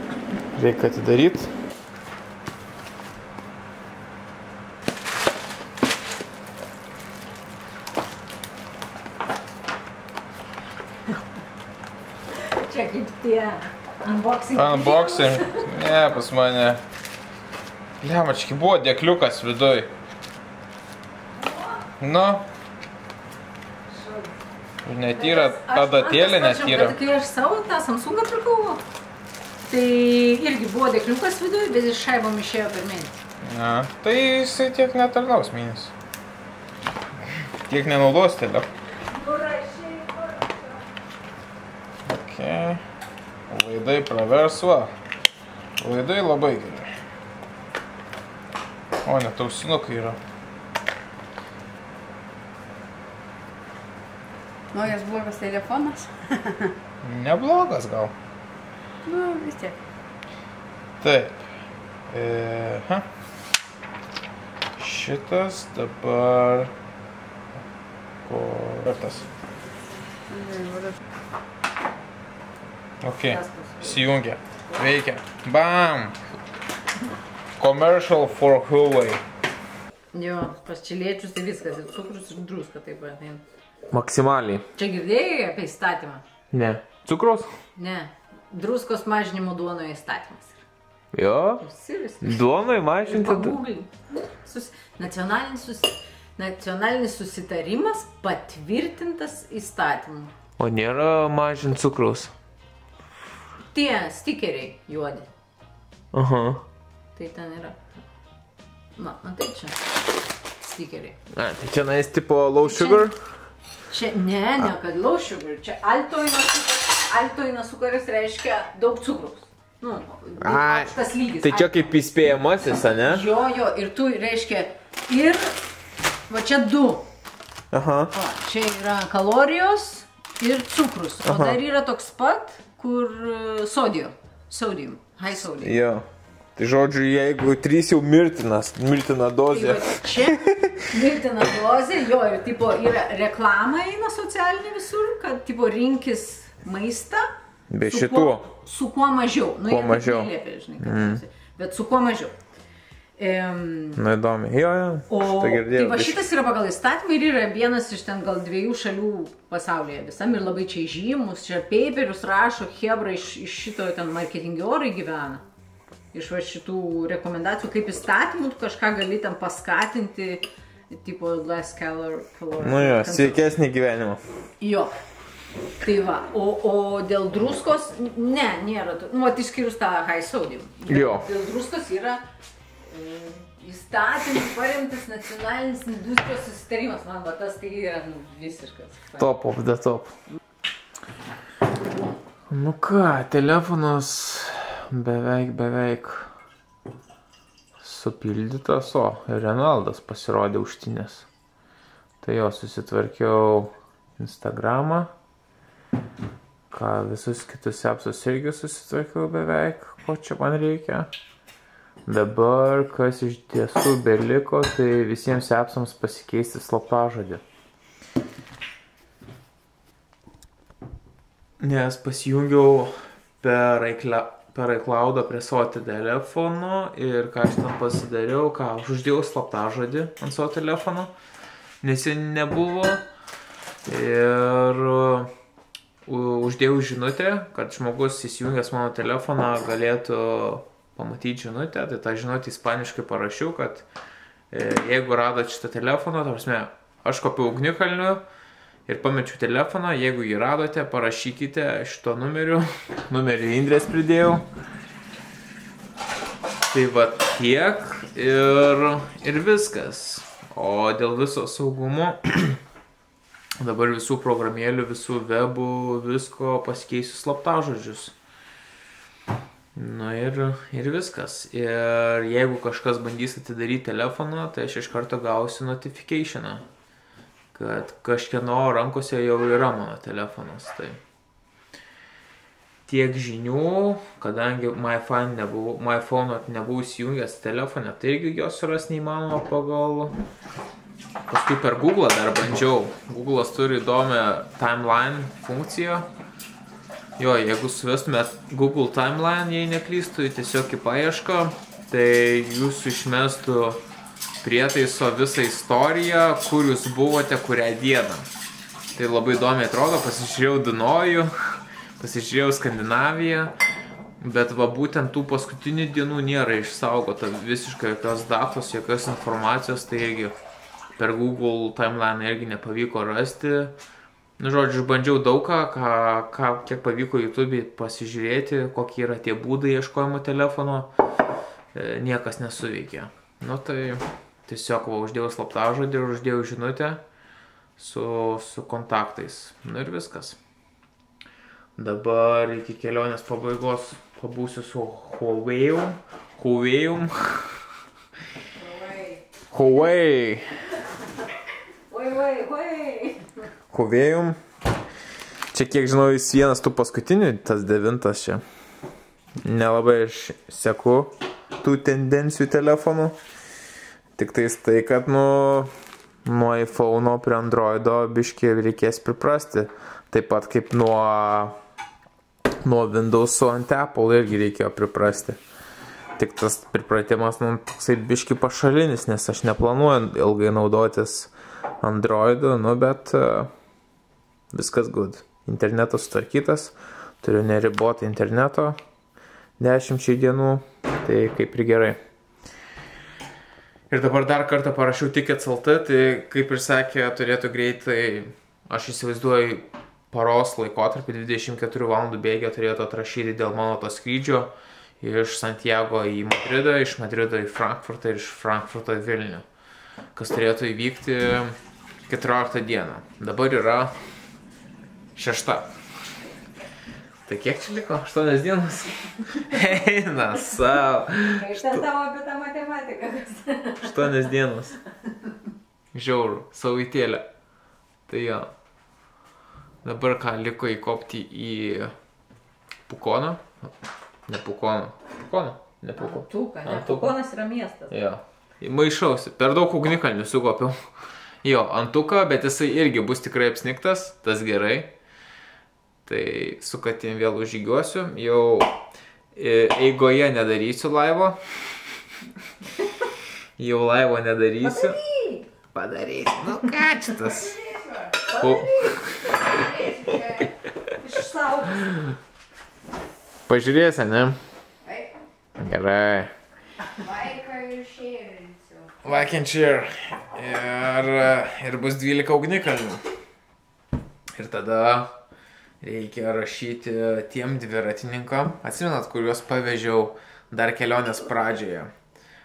Reikia atidaryti. Čia kaip tie unboxing. Unboxing. Ne, pas mane. Lemački buvo dėkliukas viduj. Nu. Netyra, adatėlė netyra. Kai aš savo tą Samsungą pirkau, tai irgi buvo dėkliukas viduje, bet iš šaibom išėjo per mėnesį. Na, tai jisai tiek netarnaus mėnesį. Tiek nenaudos telefoną. Okay. Laidai praversva. Laidai labai gerai. O, net ausinukai yra. Naujas blogas telefonas. Neblogas gal. Nu, vis tiek. Taip. E, ha. Šitas dabar. Kur tas? Ok. Įsijungia. Veikia. Bam. Commercial for Huawei. Jo, pas čiliečius tai viskas, ir cukrus, ir druska taip pat. eina. Maksimaliai. Čia girdėjai apie įstatymą? Ne. Cukrus? Ne. Druskos mažinimo duonoje įstatymas. Jo. Duonai mažinti. Sus... Nacionalinis, sus... Nacionalinis susitarimas patvirtintas įstatymu. O nėra mažinti cukraus. Tie stikeriai juodi. Aha. Tai ten yra. Na, matai čia. Stikeriai. A, tai čia nais tipo low sugar? Čia ne, ne, kad low sugar. Čia altoinas cukaras reiškia daug cukraus. Nu, aukštas lygis. Tai čia kaip įspėjamasis, ne? Jo, jo, ir tu reiškia ir va čia du. Aha. O, čia yra kalorijos ir cukrus. O Aha. dar yra toks pat, kur e, sodio. Sodium. High sodium. Jo. Tai žodžiu, jeigu trys jau mirtinas, mirtina Tai dozė. va čia mirtina dozė, jo, ir tipo yra reklama eina socialinė visur, kad tipo rinkis maistą. Be su šitų. Kuo, su kuo mažiau. Nu, Kuo mažiau. neliepia, žinai, mm. bet su kuo mažiau. Ehm, Na įdomi. Jo, jo. O tai girdėjau. va šitas yra pagal įstatymą ir yra vienas iš ten gal dviejų šalių pasaulyje visam ir labai čia žymus, čia paperius rašo, Hebra iš, iš šito ten marketingiorai gyvena. Iš va šitų rekomendacijų, kaip įstatymų kažką gali ten paskatinti, tipo less calor, calor. Nu jo, sveikesnį gyvenimą. Jo. Tai va, o, o dėl druskos, ne, nėra, nu, vat išskyrus tą high sodium. Jo. Dėl druskos yra įstatymų paremtas nacionalinis industrijos susitarimas, man va tas tai yra nu, visiškas. Top of the top. Nu ką, telefonas beveik, beveik supildytas, o Renaldas pasirodė užtinės. Tai jo, susitvarkiau Instagramą. Ką visus kitus apsus irgi susitvarkiau beveik, ko čia man reikia. Dabar, kas iš tiesų beliko, tai visiems apsams pasikeisti slaptažodį. Nes pasijungiau per, iCloudą prie savo telefono ir ką aš ten pasidariau, ką aš uždėjau slaptažodį ant savo telefono, nes jie nebuvo. Ir uždėjau žinutę, kad žmogus įsijungęs mano telefoną galėtų pamatyti žinutę, tai tą žinutę ispaniškai parašiau, kad e, jeigu radot šitą telefoną, ta prasme, aš kopiau ugnikalniu ir pamečiau telefoną, jeigu jį radote, parašykite šito numeriu, numerį Indrės pridėjau. Tai va tiek ir, ir viskas. O dėl viso saugumo, dabar visų programėlių, visų webų, visko pasikeisiu slaptažodžius. Na ir, ir viskas. Ir jeigu kažkas bandys atidaryti telefoną, tai aš iš karto gausiu notificationą, kad kažkieno rankose jau yra mano telefonas. Tai tiek žinių, kadangi MyPhone nebuvau, MyPhone nebuvau įsijungęs telefone, tai irgi jos suras neįmanoma pagal... Paskui per Google dar bandžiau. Google'as turi įdomią timeline funkciją. Jo, jeigu suvestumėt Google timeline, jei neklystų, tiesiog į paiešką, tai jūsų išmestų prietaiso visą istoriją, kur jūs buvote kurią dieną. Tai labai įdomiai atrodo, pasižiūrėjau Dunojų, pasižiūrėjau Skandinaviją, bet va būtent tų paskutinių dienų nėra išsaugota visiškai jokios datos, jokios informacijos, tai irgi per Google timeline irgi nepavyko rasti. Nu, žodžiu, bandžiau daug ką, ką, ką kiek pavyko YouTube pasižiūrėti, kokie yra tie būdai ieškojimo telefono, e, niekas nesuveikė. Nu tai tiesiog va, uždėjau slaptažodį ir uždėjau žinutę su, su kontaktais. Nu ir viskas. Dabar iki kelionės pabaigos pabūsiu su Huawei. Huawei. Huawei. Huawei. Čia kiek žinau, jis vienas tų paskutinių, tas devintas čia. Nelabai aš seku tų tendencijų telefonų. Tik tais tai, kad nu, nuo iPhone prie Androido biški reikės priprasti. Taip pat kaip nuo, nuo Windows ant Apple irgi reikėjo priprasti. Tik tas pripratimas, nu, toksai biški pašalinis, nes aš neplanuoju ilgai naudotis Androidu, nu, bet uh, viskas good. Internetas sutvarkytas, turiu neribotą interneto 10 dienų, tai kaip ir gerai. Ir dabar dar kartą parašiau Tickets LT, tai kaip ir sakė, turėtų greitai, aš įsivaizduoju, paros laikotarpį 24 valandų bėgę turėtų atrašyti dėl mano to skrydžio iš Santiago į Madridą, iš Madrido į Frankfurtą ir iš Frankfurto į Vilnių, kas turėtų įvykti 14 dieną. Dabar yra šešta. Tai kiek čia liko? 8 dienas? Eina savo. Kaip ten tavo apie tą matematiką? 8 dienas. Žiaurų, savaitėlę. Tai jo. Dabar ką liko įkopti į Pukoną. Ne Pukoną. Pukoną? Ne Pukoną. Antuka, ne? Pukonas yra miestas. Jo. Maišausi. Per daug ugnikalnių sukopiau. Jo, antuką, bet jisai irgi bus tikrai apsniktas. Tas gerai. Tai su katėm vėl užžygiuosiu. Jau e, eigoje nedarysiu laivo. Jau laivo nedarysiu. Padarysiu. Nu ką čia tas? Pažiūrėsi, ne? Gerai. Like and share. Ir, ir bus 12 ugnikalnių. Ir tada reikia rašyti tiem dviratininkam. Atsimenat, kuriuos pavežiau dar kelionės pradžioje.